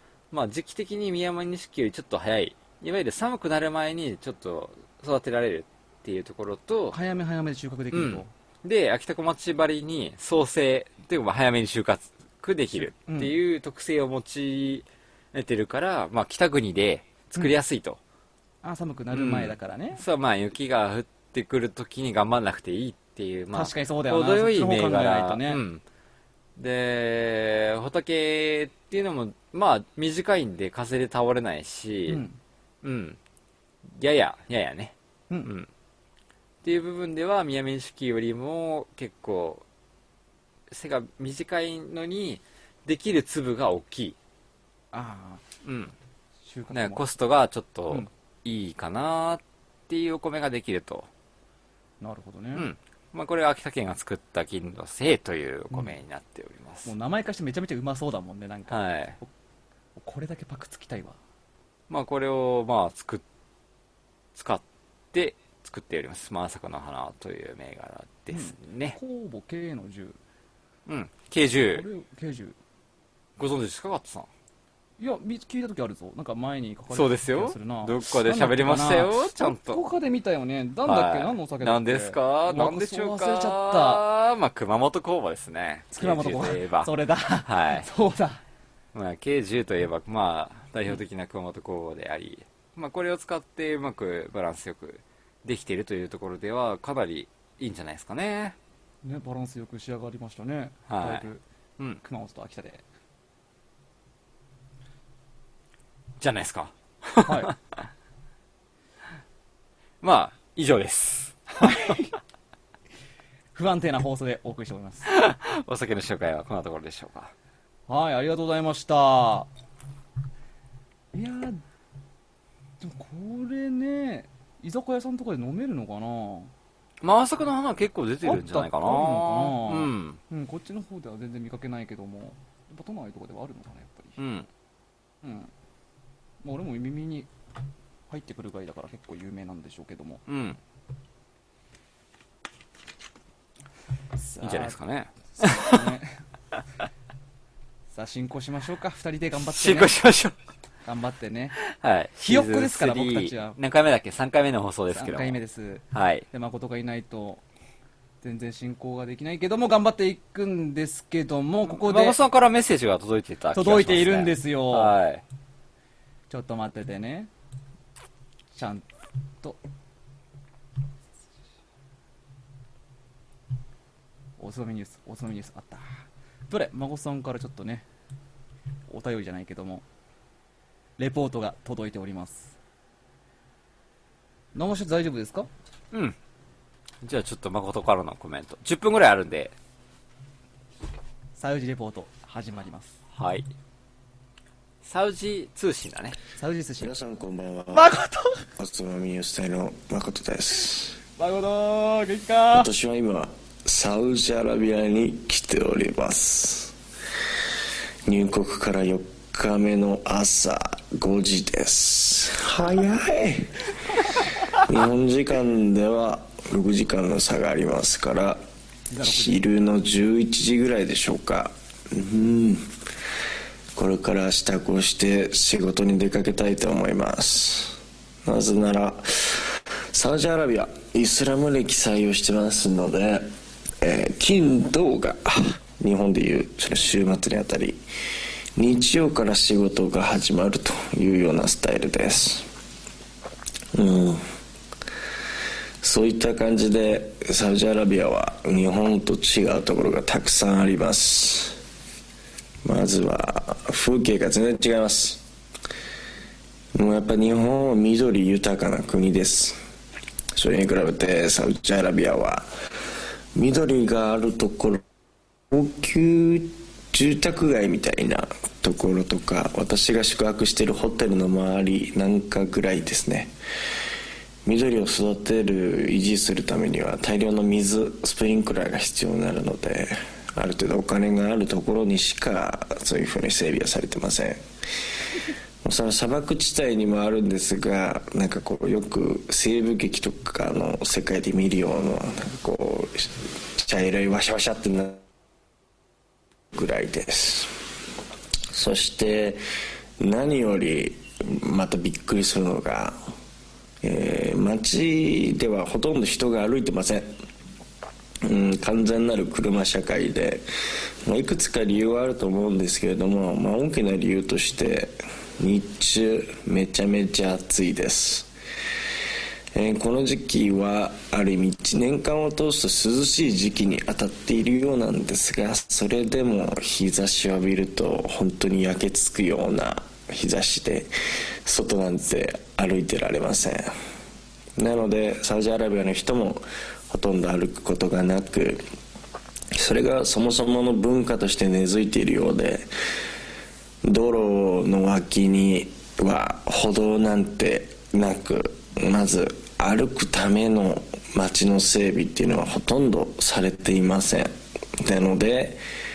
まあ、時期的に宮間錦よりちょっと早い、いわゆる寒くなる前にちょっと育てられるっていうところと、早め早めで収穫できると、で、秋田小町張りに創生っていうかまあ早めに収穫できるっていう特性を持ち得てるから、まあ、北国で作りやすいと。あ寒くなる前だからね、そうまあ雪が降ってくるときに頑張らなくていいっていう、まあ、確かにそうだよな程よいそっちの銘方考えない柄とねうんで、仏っていうのも、まあ、短いんで風で倒れないし、うんうん。やや、ややね。うんっていう部分では、宮面式よりも結構、背が短いのに、できる粒が大きい。ああうん。収穫もね、コストがちょっうとんいいかなっていうお米ができると。なるほどね、うん。まあ、これは秋田県が作った金の製というお米になっております。もう名前化してめちゃめちゃうまそうだもんねなんか、はい。これだけパクつきたいわまあこれをまあ作っ使って作っております。まあ朝香の花という銘柄ですね。酵母 K の10うん。こ K10。れを K10 ご存知ですか、ガットさん。いやみ聞いた時あるぞなんか前に書かれてそうです気よがるな。どっかで喋りましたよなんだっけかな、ちゃんと。どこかで見たよねなんだっけ、はい何のお酒だっけ何ですかうわ何でしょうか忘れちゃっまあ熊本工場ですね。た熊本 K10 といえ工ば場それだはい。そうだまあ K10 といえば、まあ代表的な熊本工場であり、まあこれを使ってうまくバランスよくできているというところではかなりいいんじゃないですかね。ねバランスよく仕上がりましたね、はいだいぶうん。熊本と秋田でじゃないですか。はい まあ、以上です。不安定な放送でお送りしておりますお酒の紹介はこんなところでしょうか。はい、ありがとうございました。いやーでもこれね、居酒屋さんとかで飲めるのかなまあ、朝の花は結構出てるんじゃないかな。あったあるのかなうん。うん、こっちの方では全然見かけないけども、やっぱ都内とかではあるのかな、やっぱうり。ん。うん。まあ、俺も耳に入ってくるぐらいだから結構有名なんでしょうけども。うん。いいんじゃないですか。かね。ねさあ、進行しましょうか。二人で頑張って進ね行。しましょう。頑張ってね。 はい。ひよっこですからシーズン3僕たちは何回目だっけ ?3 回目の放送ですけ3ど。回目です。はい。で誠がいないと全然進行ができないけども頑張っていくんですけどもここで馬場さんからメッセージが届いてた気がしますね届いているんですよはい。ちょっと待っててねちゃんとおつまみニュースおつまみニュースあったどれ孫さんからちょっとねお便りじゃないけどもレポートが届いております生し大丈夫ですかうん。じゃあちょっと誠からのコメント。10分ぐらいあるんで。サウジレポート始まりますはい。サウジ通信だね。サウジ寿司皆さんこんばんは。誠おつまみニュース隊の誠です。誠元気か私は今、サウジアラビアに来ております。入国から4日目の朝5時です。早い。日本時間では6時間の差がありますから、昼の11時ぐらいでしょうか。うん。これから支度をして仕事に出かけたいと思いますなぜならサウジアラビアイスラム歴採用してますので、えー金土が日本でいうその週末にあたり日曜から仕事が始まるというようなスタイルですうんそういった感じでサウジアラビアは日本と違うところがたくさんありますまずは風景が全然違いますもうやっぱ日本は緑豊かな国ですそれに比べてサウジアラビアは緑があるところ高級住宅街みたいなところとか私が宿泊しているホテルの周りなんかぐらいですね緑を育てる維持するためには大量の水スプリンクラーが必要になるのである程度お金があるところにしかそういうふうに整備はされてませんその砂漠地帯にもあるんですがなんかこうよく西部劇とかの世界で見るようななんかこう茶色いワシャワシャってなるぐらいですそして何よりまたびっくりするのが、えー街ではほとんど人が歩いてません、うん、完全なる車社会で、まあ、いくつか理由はあると思うんですけれども、まあ、大きな理由として日中めちゃめちゃ暑いですえーこの時期はある意味一年間を通して涼しい時期に当たっているようなんですがそれでも日差しを浴びると本当に焼けつくような日差しで外なんて歩いてられませんなのでサウジアラビアの人もほとんど歩くことがなくそれがそもそもの文化として根付いているようで道路の脇には歩道なんてなくまず歩くための街の整備っていうのはほとんどされていませんなので